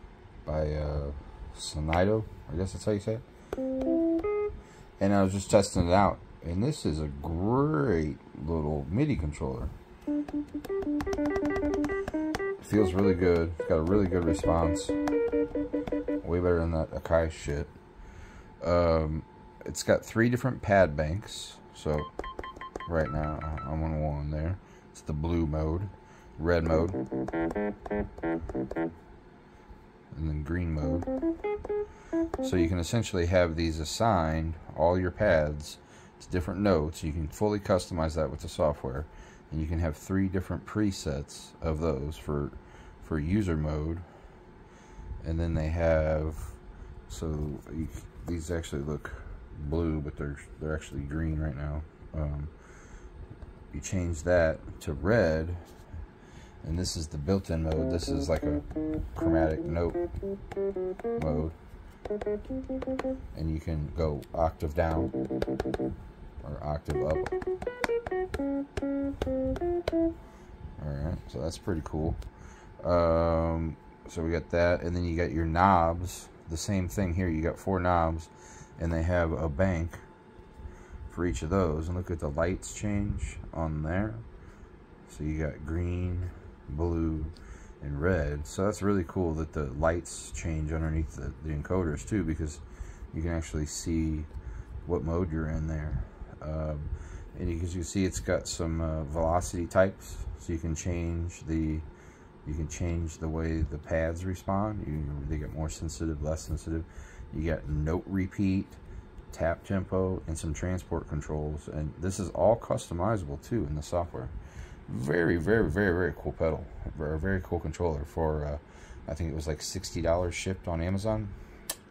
by uh, Synido. I guess that's how you say it. And I was just testing it out. And this is a great little MIDI controller. It feels really good. It's got a really good response. Way better than that Akai shit. Um, it's got three different pad banks. So right now I'm on one there. It's the blue mode, red mode, and then green mode. So you can essentially have these assigned, all your pads, to different notes. You can fully customize that with the software. And you can have three different presets of those for for user mode. And then they have, so you, these actually look blue, but they're they're actually green right now. You change that to red and this is the built-in mode. This is like a chromatic note mode. And you can go octave down or octave up. All right so that's pretty cool. Um, so we got that and then you got your knobs. The same thing here. You got four knobs and they have a bank for each of those. And look at the lights change on there. So you got green, blue, and red. So that's really cool that the lights change underneath the, the encoders too because you can actually see what mode you're in there. Um, and you, as you can see, it's got some uh, velocity types, so you can change the you can change the way the pads respond. You, they get more sensitive, less sensitive. You got note repeat, tap tempo, and some transport controls. And this is all customizable too in the software. Very, very, very, very cool pedal. Very, very cool controller for, uh, I think it was like $60 shipped on Amazon.